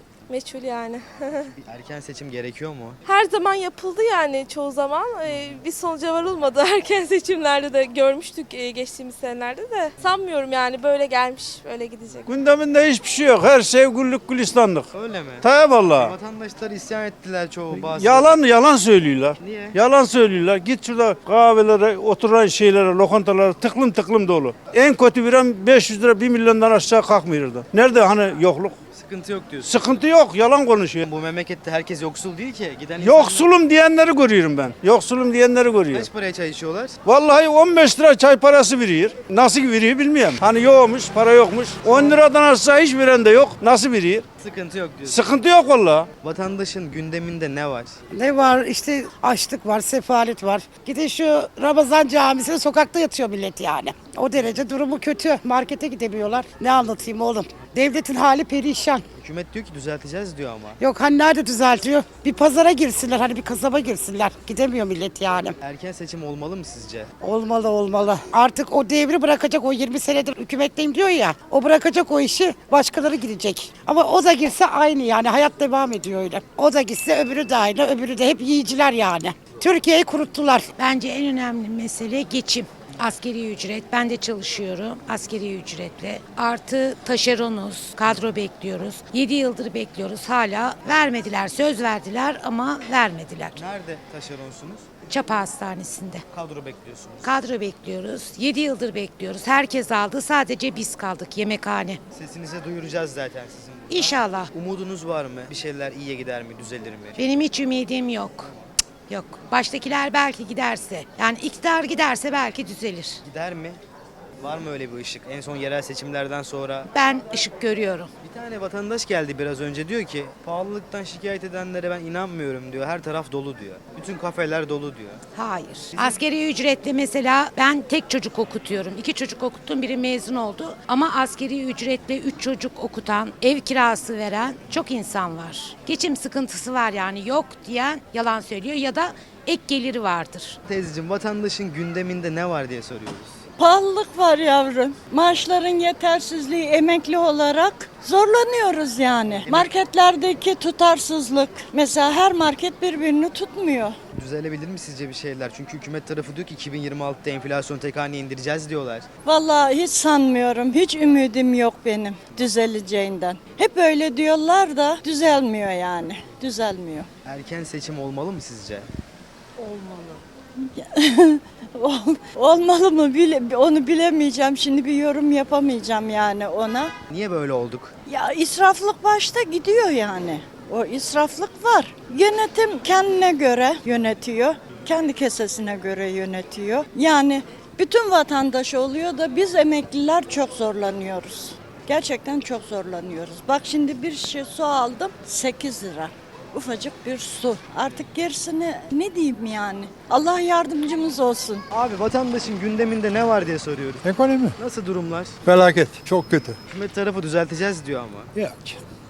Meçhul yani. Bir erken seçim gerekiyor mu? Her zaman yapıldı yani çoğu zaman. E, bir sonuca varılmadı erken seçimlerde de görmüştük e, geçtiğimiz senelerde de. Sanmıyorum yani böyle gelmiş, böyle gidecek. Gündeminde hiçbir şey yok. Her şey güllük gülistanlık. Öyle mi? Tabi valla. Vatandaşlar isyan ettiler çoğu bazı. Yalan yalan söylüyorlar. Niye? Yalan söylüyorlar. Git şurada kahvelere, oturan şeylere, lokantalara tıklım tıklım dolu. En kötü veren 500 lira 1 milyondan aşağı kalkmıyor da. Nerede hani yokluk? Sıkıntı yok diyorsun. Sıkıntı yok yalan konuşuyor. Bu memlekette herkes yoksul değil ki. Giden insanlar- Yoksulum diyenleri görüyorum ben. Yoksulum diyenleri görüyorum. Kaç paraya çay içiyorlar? Vallahi 15 lira çay parası veriyor. Nasıl veriyor bilmiyorum. Hani yokmuş, para yokmuş. 10 liradan aşağı hiç veren de yok. Nasıl veriyor? Sıkıntı yok diyorsun. Sıkıntı yok vallahi. Vatandaşın gündeminde ne var? Ne var işte açlık var, sefalet var. Gidin şu Ramazan camisine sokakta yatıyor millet yani. O derece durumu kötü. Markete gidemiyorlar. Ne anlatayım oğlum? Devletin hali perişan. Hükümet diyor ki düzelteceğiz diyor ama. Yok hani nerede düzeltiyor? Bir pazara girsinler hani bir kasaba girsinler. Gidemiyor millet yani. Erken seçim olmalı mı sizce? Olmalı olmalı. Artık o devri bırakacak o 20 senedir hükümetteyim diyor ya. O bırakacak o işi başkaları gidecek. Ama o da girse aynı yani hayat devam ediyor öyle. O da gitse öbürü de aynı öbürü de hep yiyiciler yani. Türkiye'yi kuruttular. Bence en önemli mesele geçim. Askeri ücret. Ben de çalışıyorum askeri ücretle. Artı taşeronuz, kadro bekliyoruz. 7 yıldır bekliyoruz. Hala vermediler. Söz verdiler ama vermediler. Nerede taşeronsunuz? Çapa Hastanesi'nde. Kadro bekliyorsunuz. Kadro bekliyoruz. 7 yıldır bekliyoruz. Herkes aldı. Sadece biz kaldık yemekhane. Sesinize duyuracağız zaten sizin burada. İnşallah. Umudunuz var mı? Bir şeyler iyiye gider mi, düzelir mi? Benim hiç ümidim yok. Yok. Baştakiler belki giderse. Yani iktidar giderse belki düzelir. Gider mi? Var mı öyle bir ışık? En son yerel seçimlerden sonra Ben ışık görüyorum. bir tane vatandaş geldi biraz önce diyor ki pahalılıktan şikayet edenlere ben inanmıyorum diyor. Her taraf dolu diyor. Bütün kafeler dolu diyor. Hayır. Askeri ücretle mesela ben tek çocuk okutuyorum. İki çocuk okuttum biri mezun oldu. Ama askeri ücretle üç çocuk okutan, ev kirası veren çok insan var. Geçim sıkıntısı var yani yok diyen yalan söylüyor ya da ek geliri vardır. Teyzeciğim vatandaşın gündeminde ne var diye soruyoruz. Pahalılık var yavrum. Maaşların yetersizliği emekli olarak zorlanıyoruz yani. Marketlerdeki tutarsızlık. Mesela her market birbirini tutmuyor. Düzelebilir mi sizce bir şeyler? Çünkü hükümet tarafı diyor ki 2026'da enflasyon tek haneye indireceğiz diyorlar. Vallahi hiç sanmıyorum. Hiç ümidim yok benim düzeleceğinden. Hep öyle diyorlar da düzelmiyor yani. Düzelmiyor. Erken seçim olmalı mı sizce? Ol- Olmalı mı bile, onu bilemeyeceğim. Şimdi bir yorum yapamayacağım yani ona. Niye böyle olduk? Ya israflık başta gidiyor yani. O israflık var. Yönetim kendine göre yönetiyor. Kendi kesesine göre yönetiyor. Yani bütün vatandaş oluyor da biz emekliler çok zorlanıyoruz. Gerçekten çok zorlanıyoruz. Bak şimdi bir şişe su aldım 8 lira. Ufacık bir su. Artık gerisini ne diyeyim yani? Allah yardımcımız olsun. Abi vatandaşın gündeminde ne var diye soruyoruz. Ekonomi Nasıl durumlar? felaket. Çok kötü. Hükümet tarafı düzelteceğiz diyor ama. Ya